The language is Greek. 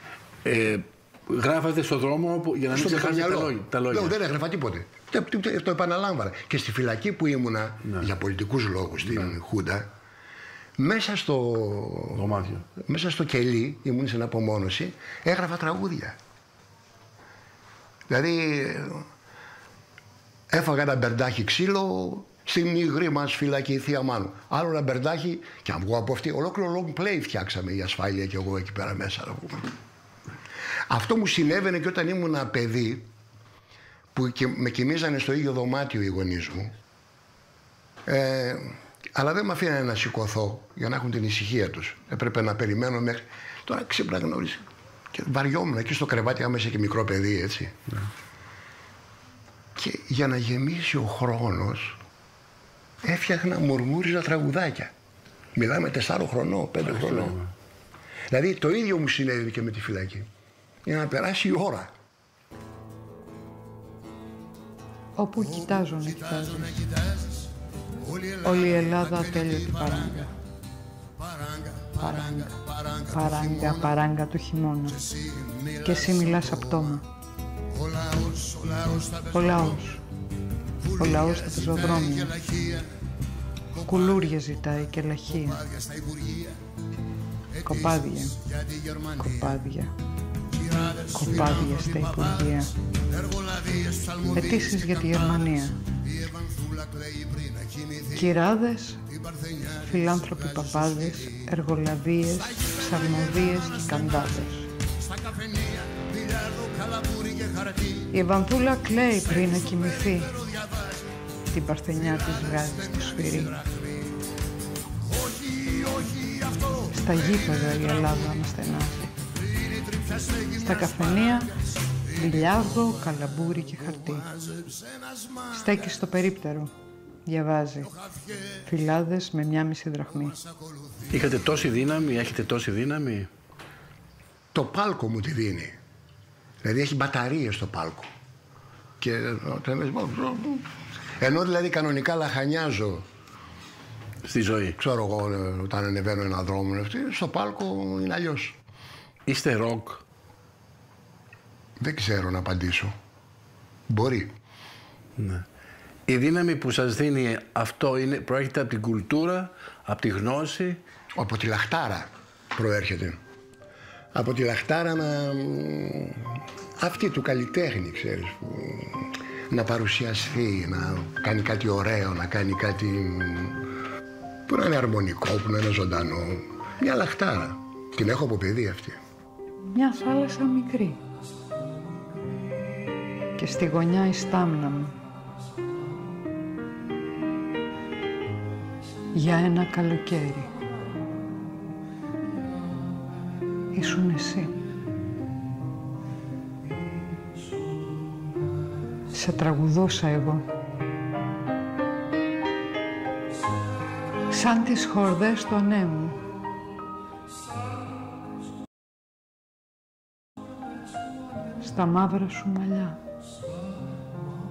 Ε, γράφατε στον δρόμο που- για να μην Στο ξεχάσετε τα μυαλό. λόγια. Τα λόγια. Λέω, δεν έγραφα τίποτε. Το, το, το- το επαναλάμβανα. Και στη φυλακή που ήμουνα για πολιτικούς λόγους στην Χούντα, μέσα στο, Δωμάτιο. μέσα στο κελί, ήμουν στην απομόνωση, έγραφα τραγούδια. Δηλαδή, έφαγα ένα μπερντάκι ξύλο στην υγρή μας φυλακή η Θεία Μάνου. Άλλο ένα μπερντάκι και αν βγω από αυτή, ολόκληρο long play φτιάξαμε η ασφάλεια και εγώ εκεί πέρα μέσα. να πούμε. Αυτό μου συνέβαινε και όταν ήμουν παιδί, που και με κοιμίζανε στο ίδιο δωμάτιο οι γονείς μου. Ε, αλλά δεν με αφήνανε να σηκωθώ για να έχουν την ησυχία τους. Έπρεπε να περιμένω μέχρι... Τώρα ξύπνα γνώρισε. Και βαριόμουν εκεί στο κρεβάτι, άμα είσαι και μικρό παιδί, έτσι. Και για να γεμίσει ο χρόνος, έφτιαχνα, μουρμούριζα τραγουδάκια. Μιλάμε τεσσάρων χρονών, πέντε χρονών. Δηλαδή το ίδιο μου συνέβη και με τη φυλακή. Για να περάσει η ώρα. Όπου κοιτάζω να κοιτάζω. Όλη η Ελλάδα ατέλειωτη παράγκα. Παράγκα, παράγκα, παράγκα του χειμώνα. Και εσύ μιλάς απ' τόμα. Ο λαός. Ο λαός στα πεζοδρόμια. Κουλούρια ζητάει και λαχεία. Κοπάδια. Κοπάδια. Κοπάδια στα Υπουργεία. Αιτήσεις για τη Γερμανία. Κυράδες, φιλάνθρωποι παπάδες, εργολαβίες, ψαρμοδίες και καντάδες. Η Ευανθούλα κλαίει πριν να κοιμηθεί. Την παρθενιά της βγάζει στο σφυρί. Στα γήπεδα η Ελλάδα μας στενάζει. Στα καφενεία, μπιλιάρδο, καλαμπούρι και χαρτί. Στέκει στο περίπτερο. Διαβάζει. Φυλάδες με μια μισή δραχμή. Είχατε τόση δύναμη, έχετε τόση δύναμη. Το πάλκο μου τη δίνει. Δηλαδή έχει μπαταρίες το πάλκο. Και όταν λες, ενώ δηλαδή κανονικά λαχανιάζω, στη ζωή. ξέρω εγώ ε, όταν ανεβαίνω ένα δρόμο, αυτή, στο πάλκο είναι αλλιώς. Είστε ροκ. Δεν ξέρω να απαντήσω. Μπορεί. Ναι. Η δύναμη που σας δίνει αυτό είναι, προέρχεται από την κουλτούρα, από τη γνώση. Από τη λαχτάρα προέρχεται. Από τη λαχτάρα να... αυτή του καλλιτέχνη, ξέρεις, που... να παρουσιαστεί, να κάνει κάτι ωραίο, να κάνει κάτι που να είναι αρμονικό, που να είναι ζωντανό. Μια λαχτάρα. Την έχω από παιδί αυτή. Μια θάλασσα μικρή. Και στη γωνιά η στάμνα μου. Για ένα καλοκαίρι. Ήσουν εσύ. Σε τραγουδούσα εγώ. Σαν τις χορδές του ανέμου. Στα μαύρα σου μαλλιά.